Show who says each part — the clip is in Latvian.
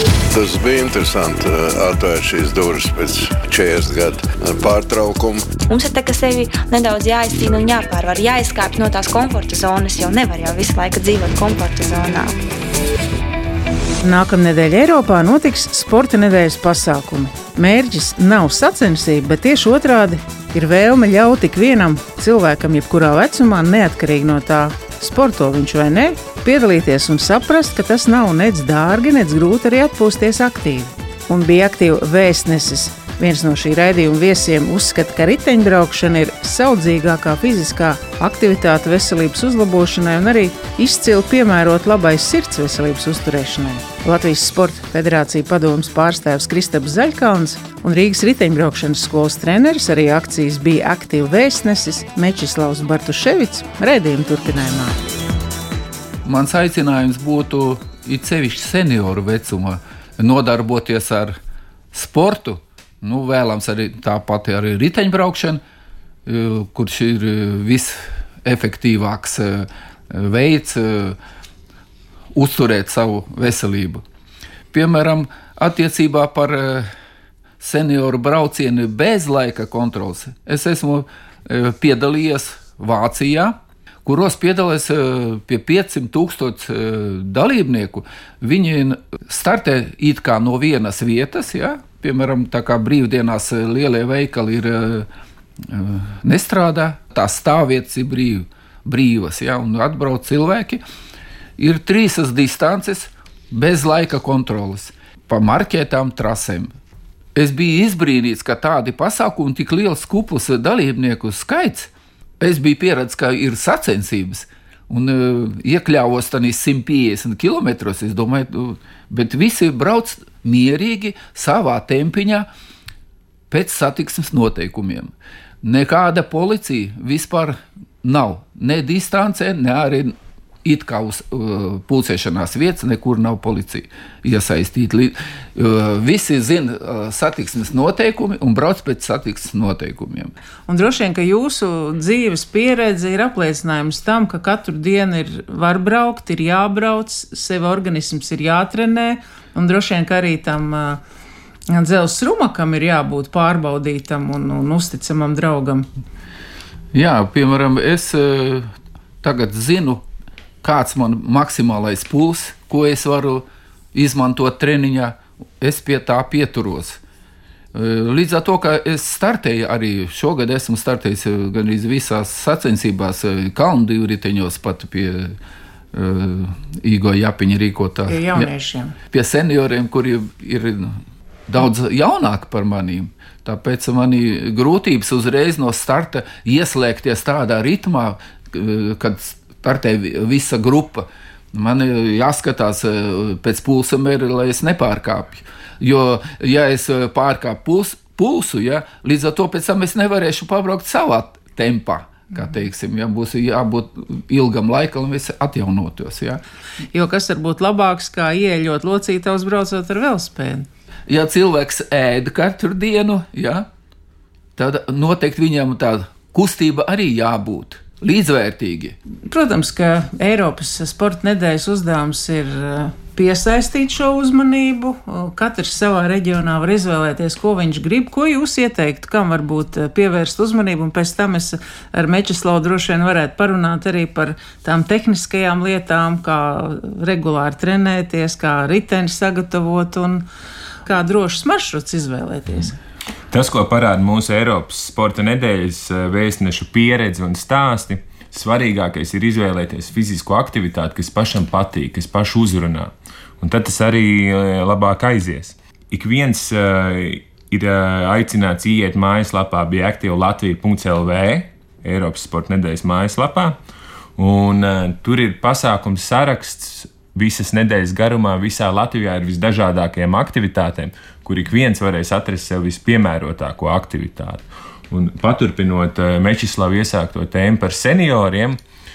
Speaker 1: Tas bija interesanti eh, atvērt šīs durvis pēc 40 gadu eh, pārtraukuma.
Speaker 2: Mums ir tā, ka sevi nedaudz jāizcīna un jāpārvar, jāizkāpj no tās komforta zonas, jo nevar jau visu laiku dzīvot komforta zonā.
Speaker 3: Nākamā nedēļa Eiropā notiks sporta nedēļas pasākumi. Mērķis nav sacensība, bet tieši otrādi ir vēlme ļaut ik vienam cilvēkam, jebkurā vecumā, neatkarīgi no tā, sporto viņš vai nē, piedalīties un saprast, ka tas nav nec dārgi, nec grūti arī atpūsties aktīvi. Un bija aktīvi vēstnesis Viens no šī raidījuma viesiem uzskata, ka riteņbraukšana ir saudzīgākā fiziskā aktivitāte veselības uzlabošanai un arī izcili piemērot labai sirds veselības uzturēšanai. Latvijas Sporta federācija padomus pārstāvs Kristaps Zaļkāns un Rīgas riteņbraukšanas skolas treneris arī akcijas bija aktīvi vēstnesis Mečislavs Bartuševits raidījuma turpinājumā.
Speaker 4: Mans aicinājums būtu it sevišķi senioru vecumā nodarboties ar sportu, Nu, vēlams arī tāpat arī riteņbraukšana, e, kurš ir e, visefektīvāks e, veids uzturēt savu veselību. Piemēram, attiecībā par senioru braucienu bez laika kontrols. Es esmu piedalījies Vācijā, kuros piedalās pie 500 tūkstošu dalībnieku. Viņi startē it kā no vienas vietas, ja, piemēram, tā kā brīvdienās eh, lielie veikali ir eh, eh, nestrādā, tās stāvvietas ir brīv, brīvas, ja, un atbrauc cilvēki. Ir trīs distances bez laika kontroles, pa marķētām trasēm. Es biju izbrīnīts, ka tādi pasākumi, tik liels kupls dalībnieku skaits, es biju pieredzējis, ka ir sacensības. Un uh, iekļāvos tajā 150 km. Es domāju, nu, bet visi brauc mierīgi, savā tempiņā, pēc satiksmes noteikumiem. Nekāda policija vispār nav. Ne distancē, ne arī it kā uz uh, pulcēšanās vietas, nekur nav policija iesaistīta. Uh, visi zina uh, satiksmes noteikumi un brauc pēc satiksmes noteikumiem.
Speaker 3: Un droši vien, ka jūsu dzīves pieredze ir apliecinājums tam, ka katru dienu ir var braukt, ir jābrauc, sev organisms ir jātrenē, un droši vien, ka arī tam uh, dzelzs rumakam ir jābūt pārbaudītam un, un uzticamam draugam.
Speaker 4: Jā, piemēram, es uh, tagad zinu, kāds man maksimālais puls, ko es varu izmantot treniņā, es pie tā pieturos. Līdz ar to, ka es startēju arī šogad, esmu startējis gandrīz visās sacensībās, kalnu divriteņos, pat pie uh, Igo Japiņa rīkotā.
Speaker 3: Pie jauniešiem.
Speaker 4: Ja, pie senioriem, kuri ir daudz jaunāki par maniem. Tāpēc man ir grūtības uzreiz no starta ieslēgties tādā ritmā, kad startē visa grupa. Man ir jāskatās eh, pēc pulsa lai es nepārkāpju. Jo, ja es eh, pārkāpu puls, pulsu, ja, līdz ar to pēc tam es nevarēšu pabraukt savā tempā. Kā teiksim, ja būs jābūt ilgam laikam, lai viss atjaunotos. Ja.
Speaker 3: Jo kas var būt labāks, kā ieeļot locītājs, braucot ar velospēdu?
Speaker 4: Ja cilvēks ēda katru dienu, ja, tad noteikti viņam tāda kustība arī jābūt līdzvērtīgi.
Speaker 3: Protams, ka Eiropas sporta nedēļas uzdevums ir uh, piesaistīt šo uzmanību. Katrs savā reģionā var izvēlēties, ko viņš grib, ko jūs ieteiktu, kam varbūt uh, pievērst uzmanību. Un pēc tam es ar Mečeslavu droši vien varētu parunāt arī par tām tehniskajām lietām, kā regulāri trenēties, kā riteni sagatavot un kā drošs maršruts izvēlēties. Mm.
Speaker 5: Tas, ko parāda mūsu Eiropas sporta nedēļas eh, vēstnešu pieredze un stāsti, svarīgākais ir izvēlēties fizisko aktivitāti, kas pašam patīk, kas pašu uzrunā. Un tad tas arī eh, labāk aizies. Ik viens uh, ir uh, aicināts iet mājaslapā, bija aktīva Latvija.CLV, Eiropas sporta nedēļas mājaslapā. Un, uh, tur ir pasākums saraksts visas nedēļas garumā visā Latvijā ar visdažādākajām aktivitātēm, kur ik viens varēs atrast sev vispiemērotāko aktivitāti. Un paturpinot eh, Mečislavu iesākto tēmu par senioriem,